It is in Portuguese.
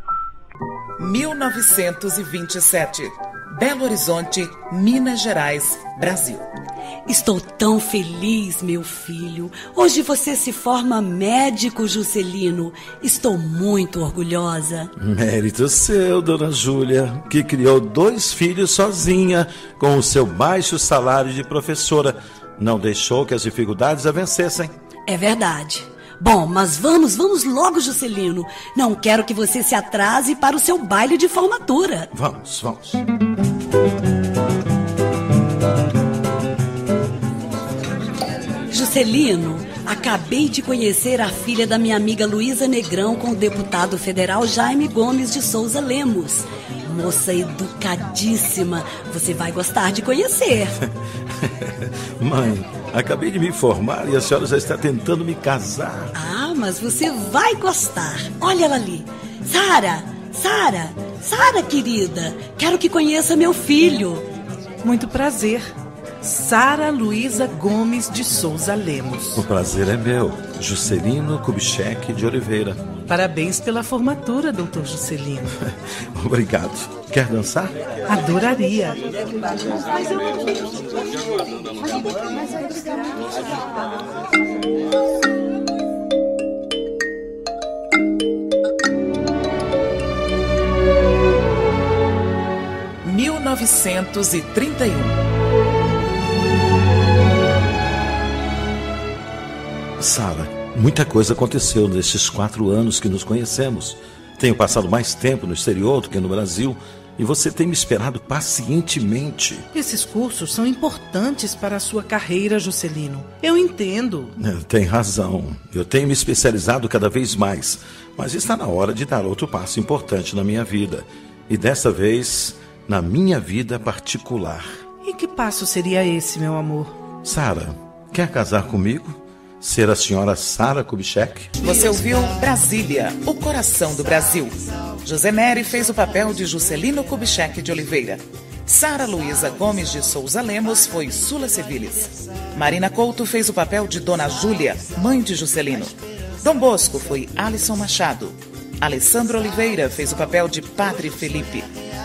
1927. Belo Horizonte, Minas Gerais, Brasil. Estou tão feliz, meu filho. Hoje você se forma médico, Juscelino. Estou muito orgulhosa. Mérito seu, dona Júlia, que criou dois filhos sozinha, com o seu baixo salário de professora. Não deixou que as dificuldades a vencessem. É verdade. Bom, mas vamos, vamos logo, Juscelino. Não quero que você se atrase para o seu baile de formatura. Vamos, vamos. Juscelino, acabei de conhecer a filha da minha amiga Luísa Negrão com o deputado federal Jaime Gomes de Souza Lemos. Moça educadíssima. Você vai gostar de conhecer. Mãe, acabei de me formar e a senhora já está tentando me casar. Ah, mas você vai gostar. Olha ela ali. Sara, Sara, Sara, querida. Quero que conheça meu filho. Muito prazer. Sara Luísa Gomes de Souza Lemos. O prazer é meu. Juscelino Kubitschek de Oliveira. Parabéns pela formatura, doutor Juscelino. Obrigado. Quer dançar? Adoraria. Mil novecentos e trinta e um. Sara, muita coisa aconteceu nesses quatro anos que nos conhecemos. Tenho passado mais tempo no exterior do que no Brasil e você tem me esperado pacientemente. Esses cursos são importantes para a sua carreira, Juscelino. Eu entendo. É, Tem razão. Eu tenho me especializado cada vez mais, mas está na hora de dar outro passo importante na minha vida. E dessa vez, na minha vida particular. E que passo seria esse, meu amor? Sara, quer casar comigo? Ser a senhora Sara Kubitschek? Você ouviu Brasília, o coração do Brasil. José Neri fez o papel de Juscelino Kubitschek de Oliveira. Sara Luísa Gomes de Souza Lemos foi Sula Sevilis. Marina Couto fez o papel de Dona Júlia, mãe de Juscelino. Dom Bosco foi Alisson Machado. Alessandro Oliveira fez o papel de Padre Felipe.